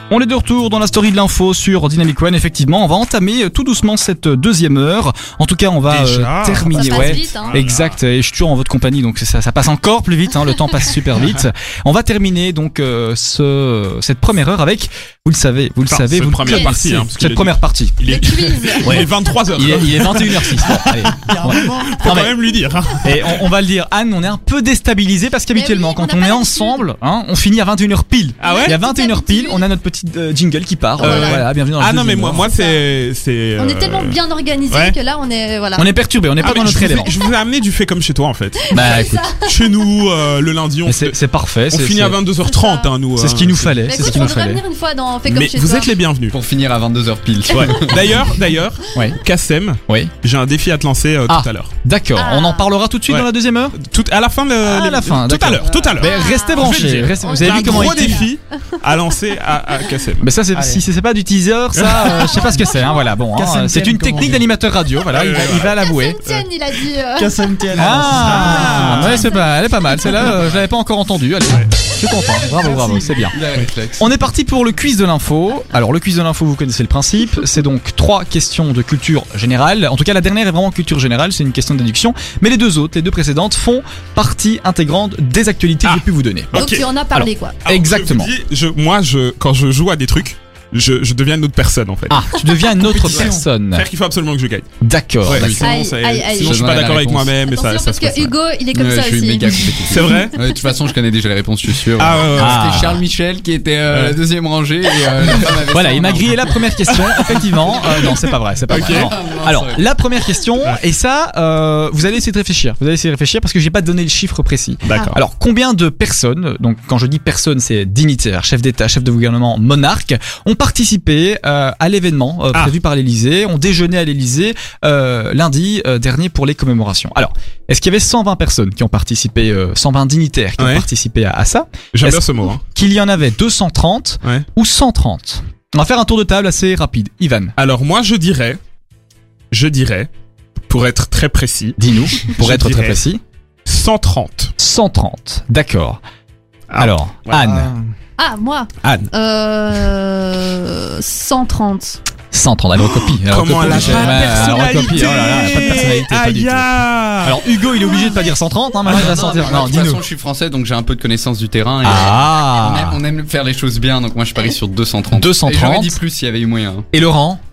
On est de retour dans la story de l'info sur Dynamic One. Effectivement, on va entamer euh, tout doucement cette euh, deuxième heure. En tout cas, on va euh, Déjà terminer. Ça passe ouais. vite, hein. Voilà. Exact, et je suis toujours en votre compagnie, donc ça, ça passe encore plus vite, hein, le temps passe super vite. On va terminer donc euh, ce, cette première heure avec, vous le savez, vous le Enfin, savez, cette vous le première connaissez, partie, hein, parce qu'il cette est- première partie. Il Le est, quiz. il est 23h. Il est, il est 21h06. Bon, allez. Il y a un moment, Faut Non, quand mais- même lui dire. hein. Et on, on va le dire, Anne, on est un peu déstabilisé parce qu'habituellement, oui, on quand a on pas est l'habitude. ensemble, hein, on finit à 21h pile. Ah ouais Et à Petite 21h pile, habitude. on a notre petit euh, jingle qui part. Euh, Voilà. voilà, bienvenue dans la Ah non, mais deuxième moi, heure. moi c'est. c'est, On euh, est tellement bien organisé ouais. que là on est euh, voilà. On est perturbé, on n'est Ah, pas mais dans je, notre vous ai, élément. je vous ai amené du fait comme chez toi en fait. Bah écoute, chez nous, euh, le lundi, on, mais c'est c'est parfait. on c'est- finit à c'est- 22h30, hein, nous. C'est ce hein. qu'il nous fallait. Bah C'est ce écoute, qu'il on nous devrait fallait. venir une fois dans Fais comme Mais chez vous toi. êtes les bienvenus. Pour finir à 22h pile. Ouais. D'ailleurs, d'ailleurs, Ouais. Kassem, Oui. j'ai un défi à te lancer euh, Ah. tout à l'heure. D'accord, Ah. on en parlera tout de suite Ouais. dans la deuxième heure. Tout à la fin de Ah, à les- la fin, Tout à d'accord. l'heure, tout à l'heure. Mais restez branchés, dire. restez- vous avez C'est T'as un vu comment gros il était défi à lancer à, à Kassem. mais ça, c'est, Allez. si c'est pas du teaser, ça, euh, je sais pas ce que c'est. Hein, voilà, bon, hein, Casse euh, une c'est tienne, une comme on technique dit. d'animateur radio. Voilà, il va, il va l'avouer. Tiens, il a dit. euh, qu'à SMTL, Ah, ouais, c'est pas, elle est pas mal. Celle-là, euh, je l'avais pas encore entendue. Allez, je suis content. Bravo, bravo, c'est bien. Il a un réflexe. On est parti pour le quiz de l'info. Alors le quiz de l'info, vous connaissez le principe. C'est donc trois questions de culture générale. En tout cas, la dernière est vraiment culture générale, c'est une question de déduction. Mais les deux autres, les deux précédentes, font partie intégrante des actualités Ah. que j'ai pu vous donner. Donc Ok. tu en as parlé quoi. Alors, Exactement. Je vous dis, je- moi, je, quand je joue à des trucs, je, je deviens une autre personne en fait. Ah, tu deviens une autre Compétition. personne. Faire qu'il faut absolument que je gagne. D'accord. Ouais, d'accord. sinon, Aïe, ça- aïe, aïe. sinon, je suis Je pas donnerai d'accord la avec réponse. moi-même et ça, Attention ça se parce passe. que mal. Hugo il est comme Euh, Ouais, ça je suis aussi. méga compétitif. C'est vrai Ouais, de toute façon, je connais déjà les réponses, je suis sûr. Ah ouais, ouais, ouais. Ah. C'était Charles Michel qui était euh, la deuxième rangée. Et, euh, la femme avait Voilà, ça il en m'a main. grillé la première question, effectivement. Euh, non, c'est pas vrai, c'est pas vrai. non. Ah, mince, Alors, ouais. la première question, et ça, euh, vous allez essayer de réfléchir. Vous allez essayer de réfléchir parce que j'ai pas donné le chiffre précis. D'accord. Alors, combien de personnes, donc quand je dis personnes, c'est dignitaires, chef d'État, chef de gouvernement, monarque, ont participé euh, à l'événement euh, Ah. prévu par l'Elysée, ont déjeuné à l'Elysée euh, lundi euh, dernier pour les commémorations. Alors, est-ce qu'il y avait 120 personnes qui ont participé, euh, 120 dignitaires qui Ouais. ont participé à, à ça J'aime Est-ce- bien ce mot. hein. Qu'il y en avait 230 Ouais. ou 130 On va faire un tour de table assez rapide. Ivan, Alors moi, je dirais, je dirais, pour être très précis, dis-nous, pour Je être très dirais- précis, 130. 130. D'accord. Ah. Alors, Ouais. Anne, Ah, moi Anne. Euh. 130. 130. Elle recopie. elle Comment recopie, elle a déjà. pas de Ouais, personnalité recopie. Oh là là, elle a pas de personnalité. pas du tout. Alors Hugo, il est obligé de pas dire 130, hein, maintenant il va sentir. Non, de toute dis-nous. façon, je suis français, donc j'ai un peu de connaissance du terrain. Et on, aime, Ah on aime faire les choses bien, donc moi je parie sur 230. 230. Et J'aurais dit plus s'il y avait eu moyen. Et Laurent